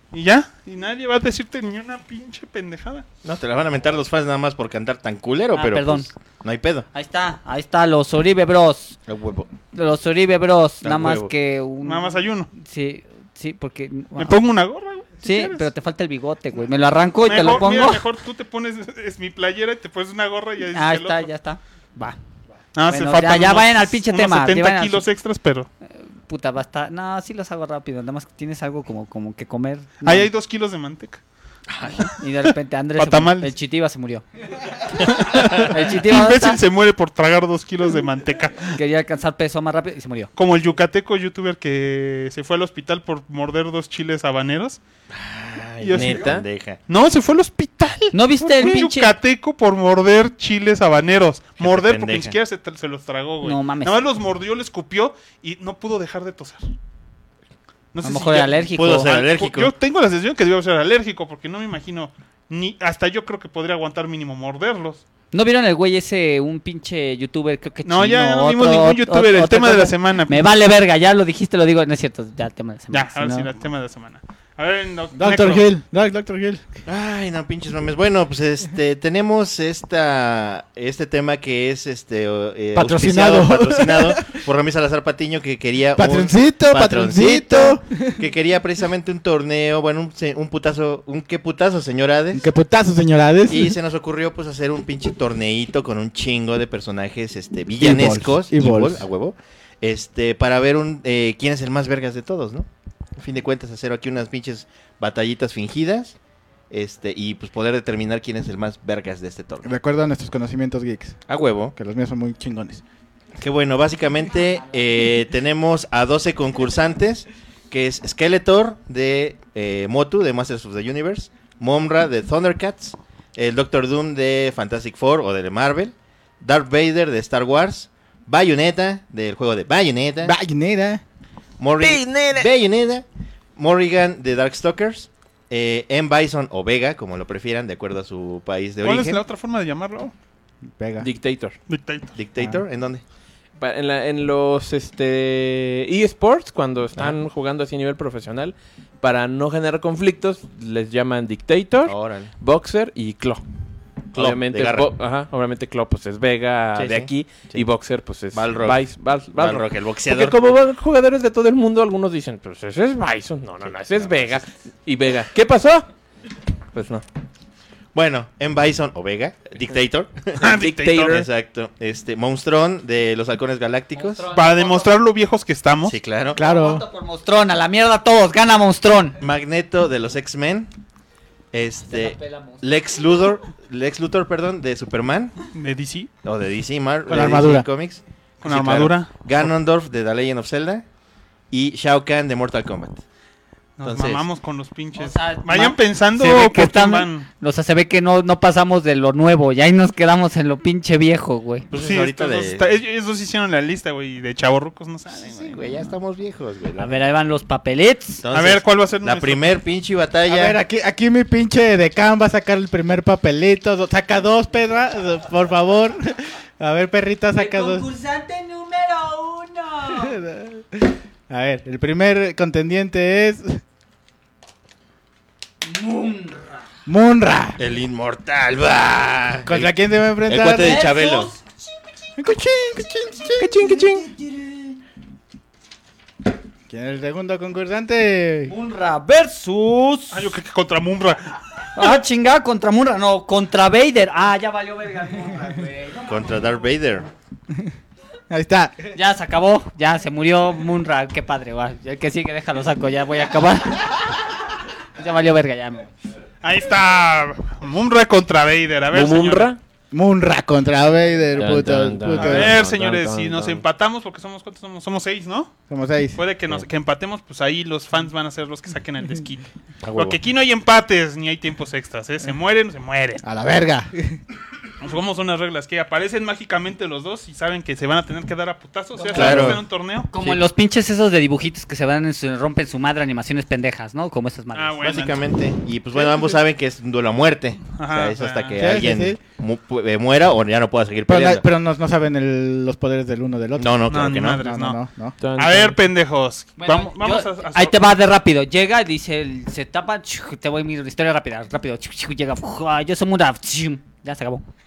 Y ya, y nadie va a decirte ni una pinche pendejada. No, te la van a mentar los fans nada más por cantar tan culero, Ah, pero perdón. pues, no hay pedo. Ahí está, ahí está, los Oribe Bros. El huevo. Los Oribe Bros. Al Nada más huevo. que un. Nada más hay uno. Sí, sí, porque. Me pongo una gorra, güey. si Sí, quieres. pero te falta el bigote, güey. Me lo arranco y te Mejor- lo mira, pongo. mejor tú te pones, es mi playera y te pones una gorra y ya dices Ah, que el está, otro. ya está. Va. Ah, se Bueno, faltan ya- ya unos- vayan al pinche unos tema, 70 llevan a- kilos extras, pero. Puta, basta. No, sí los hago rápido. Nada más que tienes algo como, como que comer. Ahí hay dos kilos de manteca. Y de repente Andrés. Pa' se mu- tamales. el Chitiba se murió. el El Chitiba ¿dónde imbécil está? se muere por tragar dos kilos de manteca. quería alcanzar peso más rápido y se murió. Como el yucateco youtuber que se fue al hospital por morder dos chiles habaneros. Ay, Y así- neta. Pendeja. No, se fue al hospital. ¿No viste el Un pinche? yucateco por morder chiles habaneros. Morder porque ni pendeja. siquiera se, tra- se los tragó, güey. No mames. Nada más los mordió, le escupió y no pudo dejar de toser. No a lo mejor ya- era alérgico. pudo ser. Ah, alérgico. Yo tengo la sensación que debió ser alérgico porque no me imagino ni hasta yo creo que podría aguantar mínimo morderlos. ¿No vieron el güey ese, un pinche youtuber? Creo que No, chino, ya no vimos otro- ningún otro- youtuber. el otra tema de la cosa? semana. Me vale verga, ya lo dijiste, lo digo. No es cierto, ya tema de la semana. Ya, si ahora sí, no- el tema de la semana. A ver, no- Doctor Necro. Hill, Doc- Doctor Hill. Ay, no pinches mames. Bueno, pues este tenemos esta este tema que es este o- eh, Patrocinado. auspiciado, patrocinado por Ramírez Salazar Patiño que quería un- Patroncito, patroncito, patroncito. que quería precisamente un torneo, bueno, un, se- un putazo, un qué putazo, señorades. Qué putazo, señorades. Y se nos ocurrió pues hacer un pinche torneito con un chingo de personajes este villanescos Evols, Evil, Evols. a huevo. Este, para ver un eh, quién es el más vergas de todos, ¿no? A fin de cuentas hacer aquí unas pinches batallitas fingidas. Este, y pues poder determinar quién es el más vergas de este torneo. Recuerda nuestros conocimientos geeks, A huevo. que los míos son muy chingones. Que bueno, básicamente eh, tenemos a 12 concursantes, que es Skeletor de eh, Motu, de Masters of the Universe, Momra de Thundercats, el Doctor Doom de Fantastic Four o de Marvel, Darth Vader de Star Wars, Bayonetta del juego de Bayonetta, Bayonetta. Morri- Bayonetta, Morrigan de Darkstalkers, eh, M. Bison o Vega, como lo prefieran, de acuerdo a su país de ¿Cuál es origen. la otra forma de llamarlo? Pega. Dictator. Dictator. Dictator, ¿en dónde? Pa- En, la- en los este eSports, cuando están jugando así a nivel profesional, para no generar conflictos, les llaman Dictator, Órale. Boxer y Claw. Oh. Claw, obviamente, de garra. Bo- ajá, obviamente Claw pues es Vega Sí, de sí, aquí sí. y Boxer pues es Balrog. Vice- Bal- Balrog. Balrog, el Porque boxeador. como van jugadores de todo el mundo, algunos dicen, pues ese es Bison. No, pues, no, no, ese es Vega. Y Vega, ¿qué pasó? Pues no. Bueno, M. Bison o Vega, Dictator. Ah, Dictator. Exacto. Este, Monstrón de los Halcones Galácticos. Monstrón. Para demostrar lo viejos que estamos. Sí, Pues, claro. Claro. Voto por Monstrón, a la mierda todos, gana Monstrón. Magneto de los X-Men. Se Este. la pela Monstrón. Lex Luthor, Lex Luthor, perdón, de Superman De DC. o de DC, Mar, Con de armadura. DC Comics. Con Sí, claro. armadura. Ganondorf de The Legend of Zelda y Shao Kahn de Mortal Kombat. Nos Entonces- mamamos con los pinches. O sea, Vayan ma- pensando se ve por que quién están- van. O sea, se ve que no, no pasamos de lo nuevo y ahí nos quedamos en lo pinche viejo, güey. Entonces, Sí, Pues ahorita estos dos de- está- ellos, ellos hicieron la lista, güey. y De chavorrucos no saben, Sí, güey. güey, ya estamos viejos, güey. A ver, ahí van los papelets. Entonces, a ver, ¿cuál va a ser La nuestro- primer pinche A batalla. ver, aquí, aquí mi pinche decán va a sacar el primer papelito. Do- Saca dos, perra, por favor. A ver, perrita, saca dos. concursante número uno. A ver, el primer contendiente es. Munra. El inmortal, va. ¿Contra quién se va a El enfrentar? cuate de Chabelo. Cuchín, cuchín, cuchín. ¿Quién es el segundo concursante? Munra versus. Ah, yo creo que contra Mumra. Ah, chingada, contra Munra, no, contra Vader. Ah, ya valió verga Munra, güey. No Contra Darth Vader. Ahí está. mames. Ya se acabó, ya se murió Munra, qué padre, güey. El que sigue, déjalo saco, ya voy a acabar. ya valió verga, ya. me- Ahí está. Mumra contra Vader. A ver, Mumra. Munra contra Vader, Dun, puto. dun, señores. dun. A puto. ver, Tan, señores, tan, si nos tan. empatamos, porque somos cuántos somos, somos seis, ¿no? Somos seis. Puede que nos que empatemos, pues ahí los fans van a ser los que saquen el desquite. A huevo. Porque aquí no hay empates ni hay tiempos extras, ¿eh? Se mueren, se mueren. A la verga. ¿Cómo son las reglas? Que aparecen mágicamente los dos y saben que se van a tener que dar a putazos. ¿Se hace Claro. algo en un torneo? Como en los pinches esos de dibujitos que se van en su, rompen su madre animaciones pendejas, ¿no? Como esas madres. Ah, bueno. Básicamente. Y pues bueno, ambos saben que es un duelo a muerte. o Ajá, sea, es o sea. hasta que Sí, sí, alguien sí. mu- pu- eh, muera o ya no pueda seguir Pero, la- peleando. pero no, no saben el- los poderes del uno del otro. No, no, claro No, que ni no. madre. no, no. no, no, no. Tan, A tan. ver, pendejos. Bueno, vamos vamos yo- a, a- Ahí te va de rápido. Llega, dice, el- se tapa. chu, Te voy mi historia rápida, rápido. chu, chu, Llega, fu, ah, yo soy una. chu, Ya se acabó.